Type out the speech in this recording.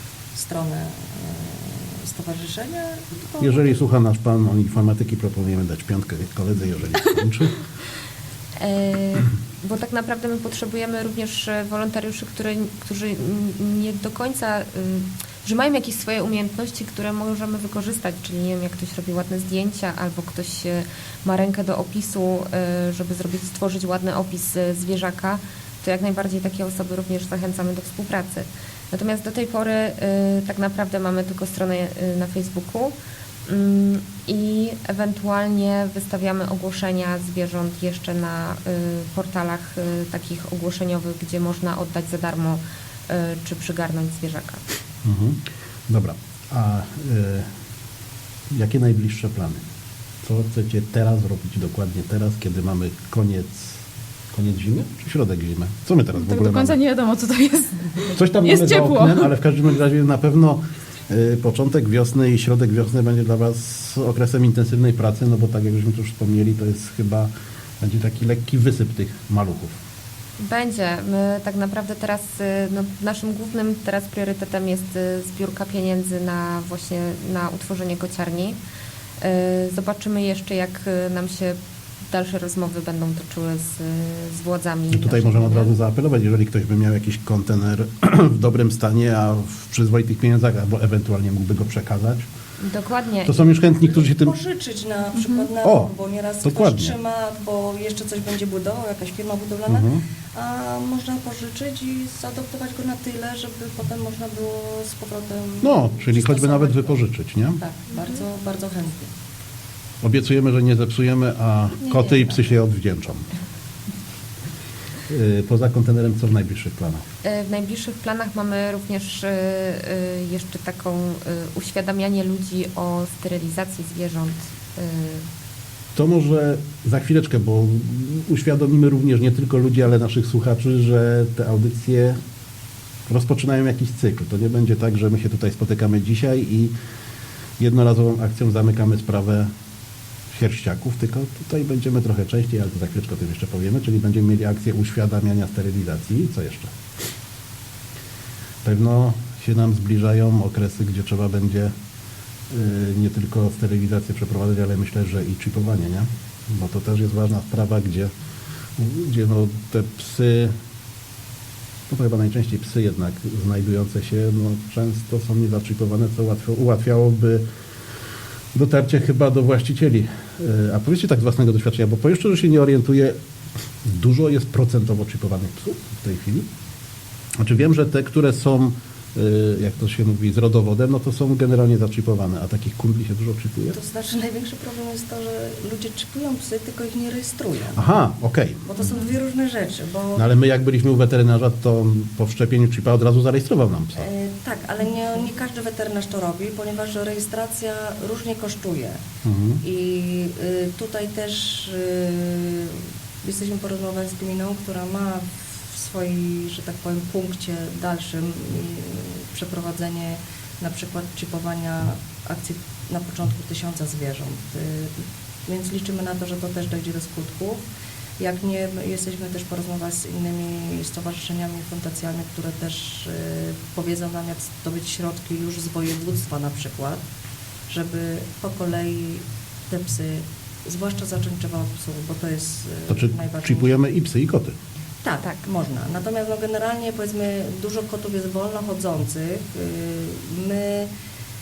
stronę stowarzyszenia. Tylko Jeżeli słucha nasz pan o informatyki, proponujemy dać piątkę koledze, jeżeli skończy. E, Bo tak naprawdę my potrzebujemy również e, wolontariuszy, które, którzy nie do końca, y, że mają jakieś swoje umiejętności, które możemy wykorzystać, czyli nie wiem, jak ktoś robi ładne zdjęcia, albo ktoś e, ma rękę do opisu, żeby zrobić, stworzyć ładny opis zwierzaka, to jak najbardziej takie osoby również zachęcamy do współpracy. Natomiast do tej pory y, tak naprawdę mamy tylko stronę y, na Facebooku. Mm, I ewentualnie wystawiamy ogłoszenia zwierząt jeszcze na y, portalach takich ogłoszeniowych, gdzie można oddać za darmo czy przygarnąć zwierzaka. Mhm. Dobra, a y, jakie najbliższe plany? Co chcecie teraz robić dokładnie teraz, kiedy mamy koniec, koniec zimy czy środek zimy? Co my teraz w Tak ogóle do końca mamy? nie wiadomo, co to jest. Coś tam jest mamy za ciepło. oknem, ale w każdym razie na pewno y, początek wiosny i środek wiosny będzie dla Was okresem intensywnej pracy, no bo tak jak żeśmy tu już wspomnieli, to jest chyba będzie taki lekki wysyp tych maluchów. Będzie. My tak naprawdę teraz y, no, naszym głównym teraz priorytetem jest y, zbiórka pieniędzy na właśnie na utworzenie kociarni. Y, Zobaczymy jeszcze, jak nam się dalsze rozmowy będą toczyły z, z władzami. I tutaj możemy od razu zaapelować, jeżeli ktoś by miał jakiś kontener w dobrym stanie, a w przyzwoitych pieniądzach, albo ewentualnie mógłby go przekazać, Dokładnie. to są już chętni, którzy się tym... pożyczyć na przykład na O, bo nieraz dokładnie. ktoś trzyma, bo jeszcze coś będzie budował, jakaś firma budowlana, Mhm. a można pożyczyć i zaadoptować go na tyle, żeby potem można było z powrotem No, czyli choćby nawet wypożyczyć, nie? Tak, bardzo, bardzo chętnie. Obiecujemy, że nie zepsujemy, a Nie, koty nie, i psy się odwdzięczą. Yy, Poza kontenerem, co w najbliższych planach? E, W najbliższych planach mamy również e, jeszcze taką uświadamianie ludzi o sterylizacji zwierząt. To może za chwileczkę, bo uświadomimy również nie tylko ludzi, ale naszych słuchaczy, że te audycje rozpoczynają jakiś cykl. To nie będzie tak, że my się tutaj spotykamy dzisiaj i jednorazową akcją zamykamy sprawę sierściaków, tylko tutaj będziemy trochę częściej, ale to za chwileczkę o tym jeszcze powiemy, czyli będziemy mieli akcję uświadamiania sterylizacji. I co jeszcze? Pewno się nam zbliżają okresy, gdzie trzeba będzie y, nie tylko sterylizację przeprowadzać, ale myślę, że i chipowanie, nie? Bo to też jest ważna sprawa, gdzie, gdzie no te psy, no to chyba najczęściej psy jednak znajdujące się, no często są niezaczipowane, co ułatwia, ułatwiałoby dotarcie chyba do właścicieli. E, A powiedzcie tak z własnego doświadczenia, bo powiem szczerze, że się nie orientuję, dużo jest procentowo chipowanych psów w tej chwili. Znaczy wiem, że te, które są, jak to się mówi, z rodowodem, no to są generalnie zaczipowane, a takich kundli się dużo chipuje? To znaczy największy problem jest to, że ludzie czipują psy, tylko ich nie rejestrują. Aha, okej. Bo to są dwie różne rzeczy, bo... No ale my jak byliśmy u weterynarza, to po wszczepieniu chipa od razu zarejestrował nam psa. E, tak, ale nie, nie każdy weterynarz to robi, ponieważ rejestracja różnie kosztuje. Mhm. I y, tutaj też y, jesteśmy porozmawiać z gminą, która ma swojej, że tak powiem, punkcie dalszym y, przeprowadzenie na przykład chipowania akcji na początku tysiąca zwierząt. Y, więc liczymy na to, że to też dojdzie do skutku. Jak nie, my jesteśmy też porozmawiać z innymi stowarzyszeniami, fundacjami, które też y, powiedzą nam, jak zdobyć środki już z województwa na przykład, żeby po kolei te psy, zwłaszcza zaczęczewa psów, bo to jest To czy najważniejsze. chipujemy i psy, i koty? Tak, tak, można. Natomiast no, generalnie powiedzmy dużo kotów jest wolno chodzących. Yy, My